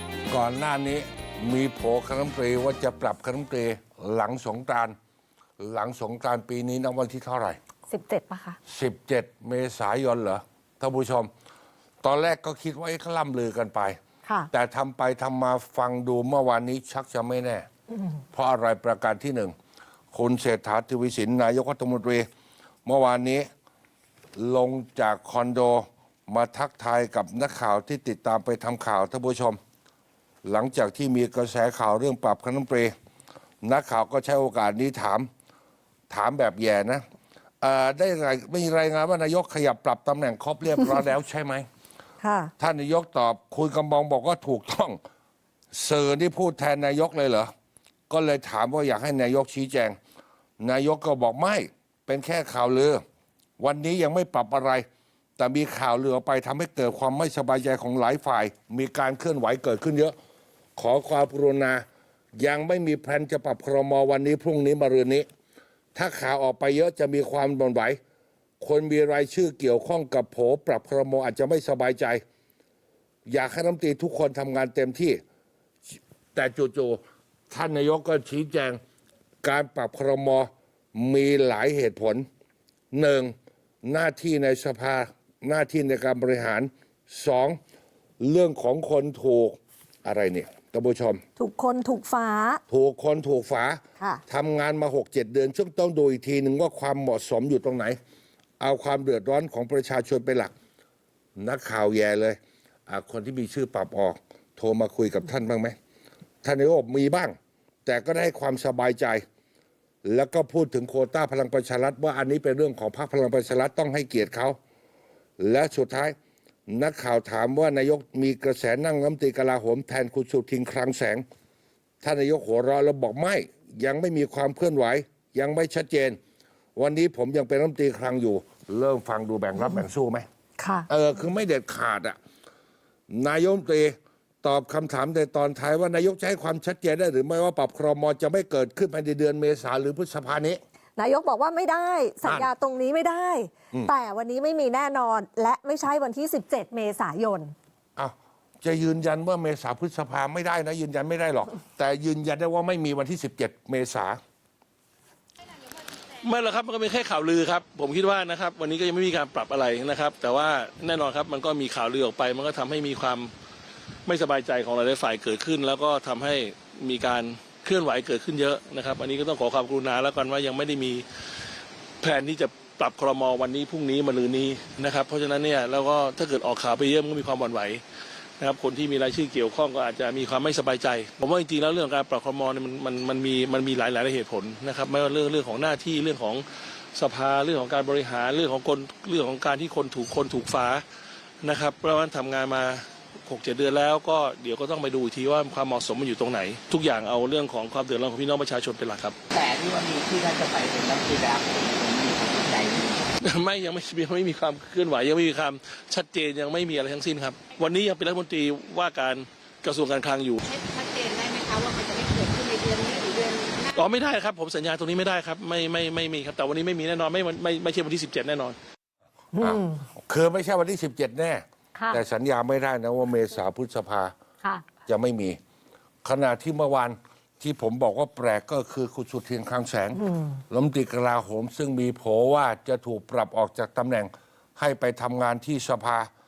ก่อนหน้านี้มีโผคณะรัฐมนตรีว่าจะปรับคณะรัฐมนตรีหลังสงกรานต์หลังสงกรานต์ปีนี้นะวันที่เท่าไหร่ 17ปะคะ 17 เมษายนเหรอท่านผู้ชม ตอนแรกก็คิดว่าไอ้ขล่ำลือกันไป ค่ะ แต่ทำไปทำมาฟังดูเมื่อวานนี้ชักจะไม่แน่ เพราะอะไรประการที่หนึ่งคุณเศรษฐาทวีสินนายกรัฐมนตรี เมื่อวานนี้ลงจากคอนโด มาทักทายกับนักข่าวที่ติดตามไปทำข่าวท่านผู้ชม หลังจากที่มีกระแสข่าวเรื่องปรับคณะรัฐมนตรีนักข่าวก็ใช้โอกาสนี้ถามถามแบบแย่นะเอ่อได้รายมีรายงานว่านายกขยับปรับตำแหน่งครบเรียบร้อยแล้วใช่ไหม ค่ะ ท่านนายกตอบ คุณกำบองบอกว่าถูกต้องสื่อที่พูดแทนนายกเลยเหรอ ก็เลยถามว่าอยากให้นายกชี้แจง นายกก็บอกไม่ เป็นแค่ข่าวลือ วันนี้ยังไม่ปรับอะไร แต่มีข่าวลือออกไปทำให้เกิดความไม่สบายใจของหลายฝ่าย มีการเคลื่อนไหวเกิดขึ้นเยอะ ขอความกรุณายังไม่มีแผนจะปรับครมวันนี้พรุ่งนี้มะรืนนี้ ถ้าข่าวออกไปเยอะจะมีความบ่นไหวคนมีรายชื่อเกี่ยวข้องกับโผปรับครมอาจจะไม่สบายใจ อยากให้รัฐมนตรีทุกคนทำงานเต็มที่ แต่จู่ๆท่านนายกก็ชี้แจง การปรับครมมีหลายเหตุผลหนึ่งหน้าที่ในสภา หน้าที่ในการบริหารสองเรื่องของคนถูกอะไรเนี่ยท่านผู้ชม ถูกคนถูกฟ้า ถูกคนถูกฝาค่ะ ทำงานมา 6 7 เดือนช่วงต้องดูอีกทีหนึ่งว่าความเหมาะสมอยู่ตรงไหน เอาความเดือดร้อนของประชาชนเป็นหลัก นักข่าวแย่เลยอะคนที่มีชื่อปรับออก โทรมาคุยกับท่านบ้างไหมท่านนายกมีบ้าง แต่ก็ได้ความสบายใจ แล้วก็พูดถึงโควต้าพลังประชารัฐว่าอันนี้เป็นเรื่องของพรรคพลังประชารัฐต้องให้เกียรติเขา และสุดท้ายนักข่าวถามว่านายกมีกระแสนั่งรัฐมนตรีกลาโหมแทนคุณสุทินคลังแสงท่านนายกหัวเราะแล้วบอกไม่ ยังไม่มีความเคลื่อนไหว ยังไม่ชัดเจน วันนี้ผมยังเป็นรัฐมนตรีคลังอยู่ เริ่มฟังดูแบ่งรับแบ่งสู้ไหมค่ะเออคือไม่เด็ดขาดอะนายกรัฐมนตรีตอบคำถามในตอนท้ายว่านายกจะให้ความชัดเจนได้หรือไม่ว่าปรับครมจะไม่เกิดขึ้นภายในเดือนเมษาหรือพฤษภานี้ นายกบอกว่าไม่ได้สัญญาตรงนี้ไม่ได้ แต่วันนี้ไม่มีแน่นอนและไม่ใช่วันที่ 17 เมษายนอ้าวจะยืนยันว่าเมษาพฤษภาไม่ได้นะ ยืนยันไม่ได้หรอก แต่ยืนยันได้ว่าไม่มีวันที่ 17 เมษาไม่หรอกครับมันก็เป็นแค่ข่าวลือครับ ผมคิดว่านะครับ วันนี้ก็ยังไม่มีการปรับอะไรนะครับ แต่ว่าแน่นอนครับมันก็มีข่าวลือออกไป มันก็ทำให้มีความไม่สบายใจของหลายๆฝ่ายเกิดขึ้น แล้วก็ทำให้มีการ เคลื่อนไหวเกิดขึ้นเยอะนะครับ อันนี้ก็ต้องขอความกรุณาแล้วกันว่ายังไม่ได้มีแผนที่จะปรับครมวันนี้พรุ่งนี้มะรืนนี้นะครับ เพราะฉะนั้นเนี่ยแล้วก็ถ้าเกิดออกข่าวไปเยอะมันก็มีความหวั่นไหวนะครับคนที่มีรายชื่อเกี่ยวข้องก็อาจจะมีความไม่สบายใจ ผมว่าจริงๆแล้วเรื่องการปรับครมเนี่ยมันมันมันมีมันมีหลายหลายเหตุผลนะครับไม่ว่าเรื่องเรื่องของหน้าที่เรื่องของสภาเรื่องของการบริหารเรื่องของคนเรื่องของการที่คนถูกคนถูกฟ้านะครับเพราะว่าทำงานมา หกเจ็ดเดือนแล้วก็เดี๋ยวก็ต้องไปดูอีกทีว่าความเหมาะสมมันอยู่ตรงไหน ทุกอย่างเอาเรื่องของความเดือดร้อนของพี่น้องประชาชนเป็นหลักครับ แต่ที่ว่ามีที่ท่านจะไปเป็นรัฐมนตรีแบบมีใหญ่ไม่ยังไม่ยังไม่มีความเคลื่อนไหวยังไม่มีความชัดเจนยังไม่มีอะไรทั้งสิ้นครับ วันนี้ยังเป็นรัฐมนตรีว่าการกระทรวงการคลังอยู่ชัดเจนได้ไหมคะว่ามันจะไม่เกิดขึ้นในเดือนนี้หรือเดือนหน้าอ๋อไม่ได้ครับ ผมสัญญาตรงนี้ไม่ได้ครับไม่ไม่ไม่มีครับแต่วันนี้ไม่มีแน่นอนไม่ไม่ไม่ไม่ใช่วันที่ 17 แน่นอนอะคือไม่ใช่วันที่ 17 แน่ ค่ะแต่สัญญาไม่ได้นะว่าเมษาพฤษภาค่ะ จะไม่มี ขณะที่เมื่อวานที่ผมบอกว่าแปลกก็คือคุณสุทินคลังแสงรัฐมนตรีกลาโหมซึ่งมีโผว่าจะถูกปรับออกจากตำแหน่งให้ไปทำงานที่สภา